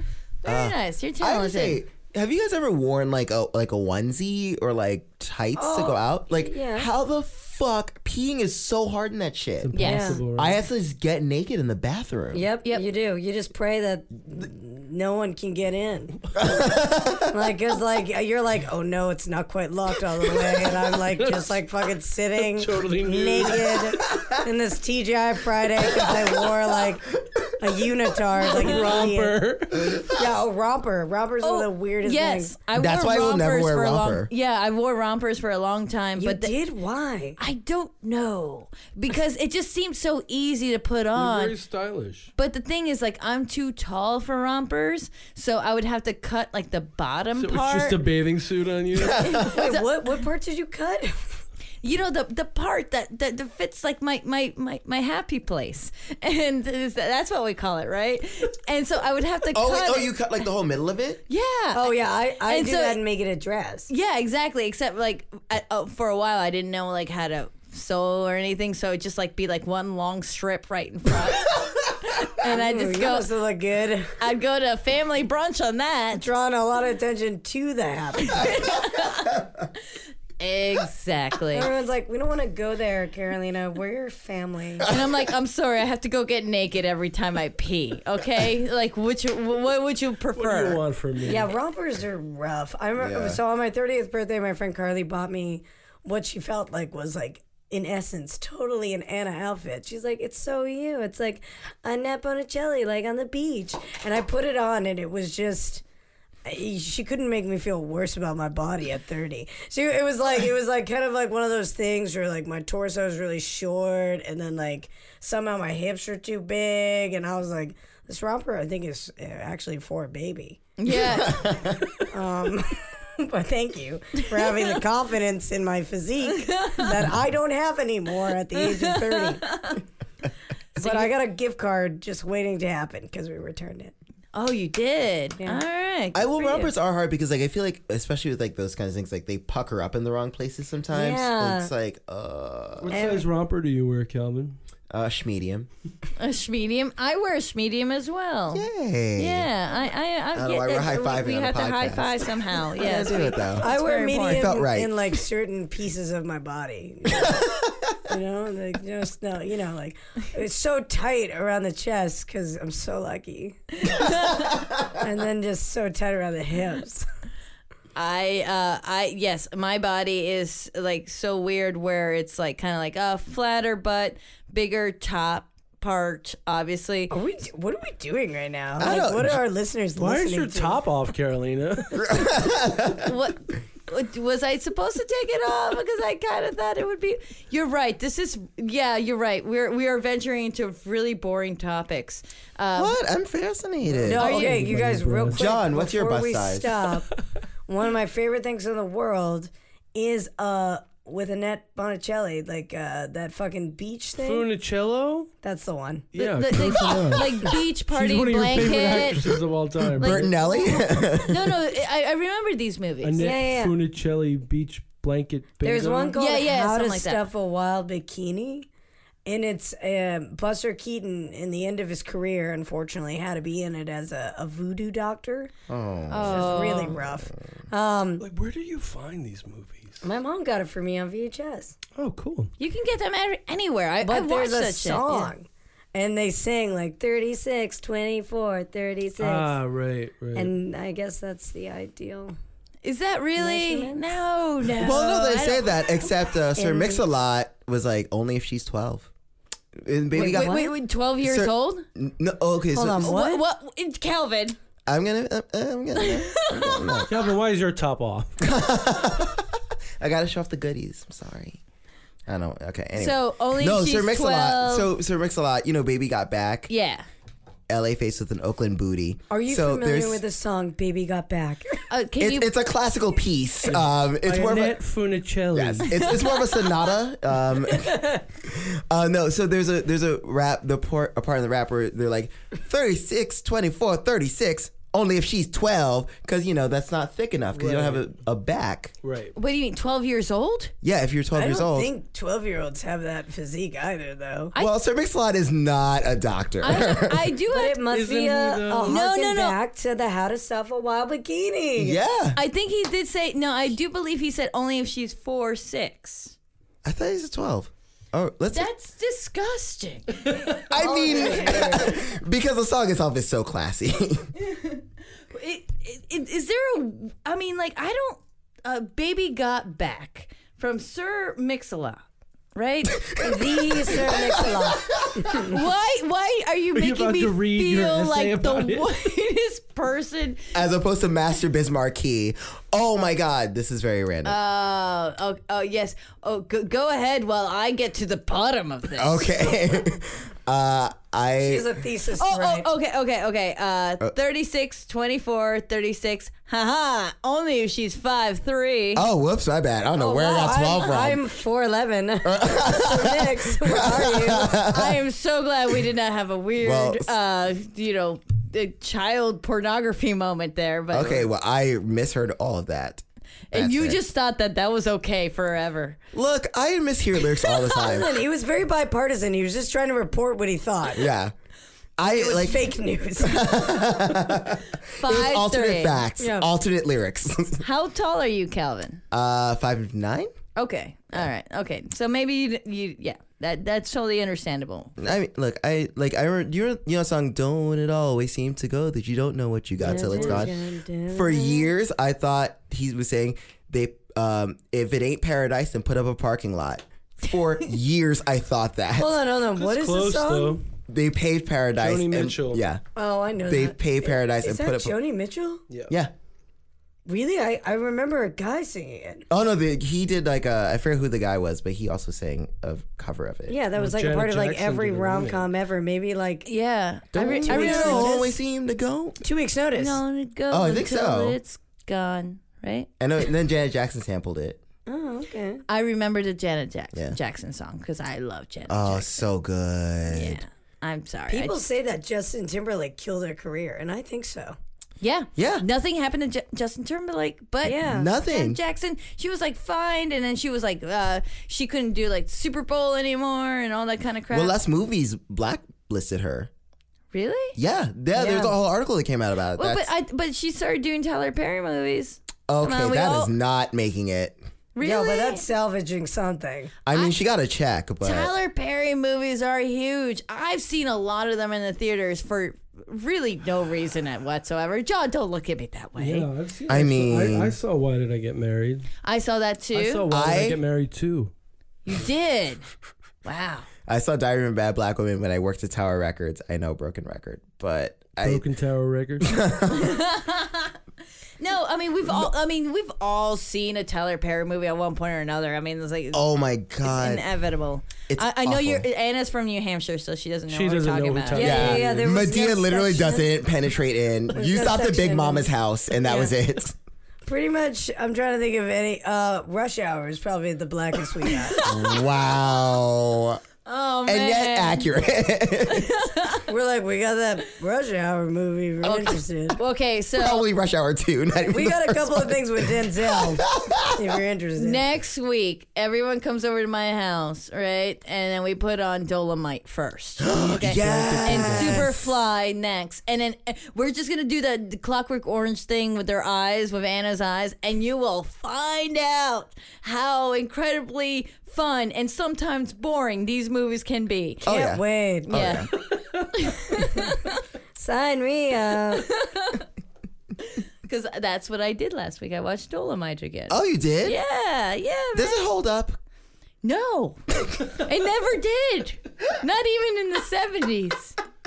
Very nice. You're Uh, I talented. would say, have you guys ever worn like a like a onesie or like tights to Oh, go out? Like, yeah. how the fuck peeing is so hard in that shit. yes. Possible, right? I have to just get naked in the bathroom. Yep, Yep. you do. You just pray that no one can get in. like, cause like you're like, oh no, it's not quite locked all the way, and I'm like just like fucking sitting Totally nude. naked in this TGI Friday because I wore like a unitard, like an idiot. romper. Yeah, oh romper. Rompers are the weirdest Oh, Yes, things. I That's wore why rompers I will never wear for a long. romper. Yeah, I wore rompers for a long time, You but the- did why? I don't know because it just seems so easy to put on. Very stylish. But the thing is, like, I'm too tall for rompers, so I would have to cut like the bottom So it's part. just a bathing suit on you. Wait, what what part did you cut? you know, the the part that, that that fits like my my my, my happy place, and is that- that's what we call it, right? And so I would have to Oh, wait, cut. oh, it. you cut like the whole middle of it. yeah. Oh yeah, I, I And do so- that and make it a dress. Yeah, exactly. Except like I, oh, for a while, I didn't know like how to sew or anything, so it'd just like be like one long strip right in front, and I Ooh, just you go. must look good. I'd go to a family brunch on that. Drawing a lot of attention to the happy. Exactly. Everyone's like, we don't want to go there, Carolina. We're your family. And I'm like, I'm sorry, I have to go get naked every time I pee. Okay, like, which what would you What do prefer? you want from me? Yeah, rompers are rough. I remember, Yeah. so on my 30th birthday, my friend Carly bought me what she felt like was like, in essence, totally an Anna outfit. She's like, it's so you. It's like a nap on a jelly, like on the beach. And I put it on, and it was just. She couldn't make me feel worse about my body at 30. She, it was like, it was like kind of like one of those things where like my torso is really short and then like somehow my hips are too big. And I was like, this romper, I think, is uh, actually for a baby. Yeah, But thank you for having the confidence in my physique that I don't have anymore at the age of 30. but I got a gift card just waiting to happen because we returned it. Oh, you did. All right. I will. good for you. Rompers are hard because, like, I feel like, especially with like those kinds of things, like they pucker up in the wrong places sometimes. Yeah. It's like, uh, What size romper do you wear, Calvin? uh, medium. A schmedium. I wear a schmedium as well. Hey. Yeah, I, I, I don't know get why we're that. high-fiving We, we on a have to high podcast. five somehow. I Yeah, do it though. I wear very important. medium Felt right. in like certain pieces of my body. you know, like just no, you know, like it's so tight around the chest because I'm so lucky, and then just so tight around the hips. I, uh, I, yes, my body is like so weird where it's like kind of like a flatter butt, bigger top part, obviously. Are we? What are we doing right now? I Like, don't- what are our listeners? Why is listening your to? top off, Carolina? what what- was I supposed to take it off? Because I kind of thought it would be. You're right. This is yeah. You're right. We're we are venturing into really boring topics. Um, What? I'm fascinated. No, Are you- okay, you, guys, real quick. John, what's your before bust we size? Stop. One of my favorite things in the world is uh with Annette Bonicelli, like uh that fucking beach thing. Funicello? That's the one. Yeah. the- close the- enough. like beach party She's one of your favorite blanket. actresses of all time. Like- Bertinelli? No, no, I, I remember these movies. Annette Yeah, yeah. Funicelli beach blanket. Bingo. There's one called Yeah, yeah, How to something like that. Stuff a Wild Bikini. And it's um, Buster Keaton in the end of his career, unfortunately, had to be in it as a, a voodoo doctor. oh. It was really rough. Oh. Um, Like, where do you find these movies? my mom got it for me on VHS. Oh, cool. You can get them every, anywhere. I, I But watch there's a that song. And they sing like 36, 24, 36. Ah, right, right. and I guess that's the ideal. Shit. Is that really? Measurements? No, no. Well, no, they I say don't- that, except uh, Sir And- Mix a Lot was like, only if she's 12. And baby Wait, got. wait, wait, wait, twelve years Sir- old? No, okay, so on, what? What? What? It's Calvin. I'm gonna. uh, uh, I'm gonna. I'm gonna no. Calvin, why is your top off? I gotta show off the goodies. I'm sorry. I don't. Okay, anyway. So only no, she's Sir Mix a Lot. 12. So Sir Mix a Lot, you know, baby got back. yeah. LA faced with an Oakland booty. Are you so familiar there's- with the song Baby Got Back? Uh, can It's, you? it's a classical piece. Um, it's more of a, Annette Funicelli. Yes, it's, it's more of a sonata. Um, uh, no, so there's a there's a rap the part a part of the rap where they're like 36, 24, 36, only if she's 12 cuz you know that's not thick enough cuz you don't have a, a back. Right. what do you mean? Twelve years old? Yeah, if you're 12 I years don't old. think 12 year olds have that physique either, though. well, Sir Mix-a-Lot is not a doctor. I, I do But have. it must Isn't be a, he, a though? harken No, no, no. back to the How to Stuff a Wild Bikini. yeah. I think he did say no. I do believe he said only if she's four six. I thought he's a 12. Oh, let's That's disgusting. I mean because the song itself is so classy. it, it, it, is there a? I mean, like I don't. Uh, baby got back from Sir Mix-a-Lot, right? The Sir Mix-a-Lot. why? Why are you making about me to read your feel essay like the about it? whitest person? As opposed to Master Biz Marquee. Oh my god, this is very random. Uh, oh, oh yes. Oh, go, go ahead while I get to the bottom of this. Okay. uh, I Here's a thesis, Oh, right? oh, okay, okay, okay. Uh, 36, 24, 36. Haha. Only if she's 5'3. oh whoops, my bad. I don't know where I Wow, got twelve I'm, from. I'm 4'11. Sir Mix, where are you? I am so glad we did not have a weird, Well, uh, you know, the child pornography moment there. But okay, well I misheard all of that. And That's you it. just thought that that was okay forever. look. I mishear lyrics all the time. Listen, He was very bipartisan. He was just trying to report what he thought. yeah. I It was like fake news. Five it was alternate three. facts, Yeah. alternate lyrics. How tall are you, Calvin? uh, five nine. Okay. All right. Okay. So maybe you, you yeah. That that's totally understandable. I mean, look, I like I remember you know, you know the song "Don't It Always Seem to Go" that you don't know what you got till it's gone. For years, I thought he was saying they um, if it ain't paradise, then put up a parking lot. For years, I thought that hold on, hold on. What is Close this song? though. they paved paradise. Joni and- Mitchell. yeah, Oh, I know they that. paved paradise Is and that put up. a- Joni Mitchell? yeah. Really? I, I remember a guy singing it. Oh no, the, he did like a I forget who the guy was, but he also sang a cover of it. Yeah, that was like a Janet part of like Jackson every did a rom com ever. Maybe like Yeah. I, re- Don't I it really always seem to go. two weeks notice. No, go Oh, I think until so. It's gone, right? And uh, then Janet Jackson sampled it. Oh, okay. I remember the Janet Jackson, Yeah. Jackson song because I love Janet. Oh, so good. Jackson. Yeah. I'm sorry. I People just- say that Justin Timberlake killed her career, and I think so. yeah. Yeah. Nothing happened to J- Justin Timberlake, but Yeah. Janet Nothing. Jackson, she was like fined, and then she was like, uh, she couldn't do like Super Bowl anymore and all that kind of crap. Well, last movies blacklisted her. really? Yeah, yeah. There's a whole article that came out about it. Well, but That's, I, but she started doing Tyler Perry movies. okay, that on, is we all- not making it. Really? Yeah, but that's salvaging something. I mean, she got a check, but Tyler Perry movies are huge. I've seen a lot of them in the theaters for really no reason at whatsoever. John, don't look at me that way. Yeah, I've seen. I it. mean- I, I saw Why Did I Get Married? I saw that too. I saw Why Did I- I Get Married too. you did. Wow. I saw Diary of a Bad Black Woman when I worked at Tower Records. I know, broken record, but I Broken Tower Records. No, I mean we've all. I mean we've all seen a Tyler Perry movie at one point or another. I mean it's like. oh my god, Inevitable. It's I, I know awful. you're Anna's from New Hampshire, so she doesn't know She what doesn't we're talking know what about. we're Yeah, yeah, yeah. there was Medea no literally section. doesn't penetrate in. You no stopped at Big section. Mama's house, and that was it. Pretty much, I'm trying to think of any. Uh, rush hour is probably the blackest we got. wow. Oh man. And yet accurate. We're like, we got that rush hour movie. We're interested. okay, so Probably Rush Hour 2. Not even We the got a first couple one. of things with Denzel. if you're interested. Next week, everyone comes over to my house, right? And then we put on Dolomite first. Okay. And Superfly next. And then uh, we're just going to do the, the Clockwork Orange thing with their eyes, with Anna's eyes, and you will find out how incredibly fun and sometimes boring these movies can be. Oh, Can't yeah. wait. yeah. Sign me up. Because that's what I did last week. I watched Dolomite again. Oh, you did? Yeah, yeah. Does it hold up? No, it never did. Not even in the seventies.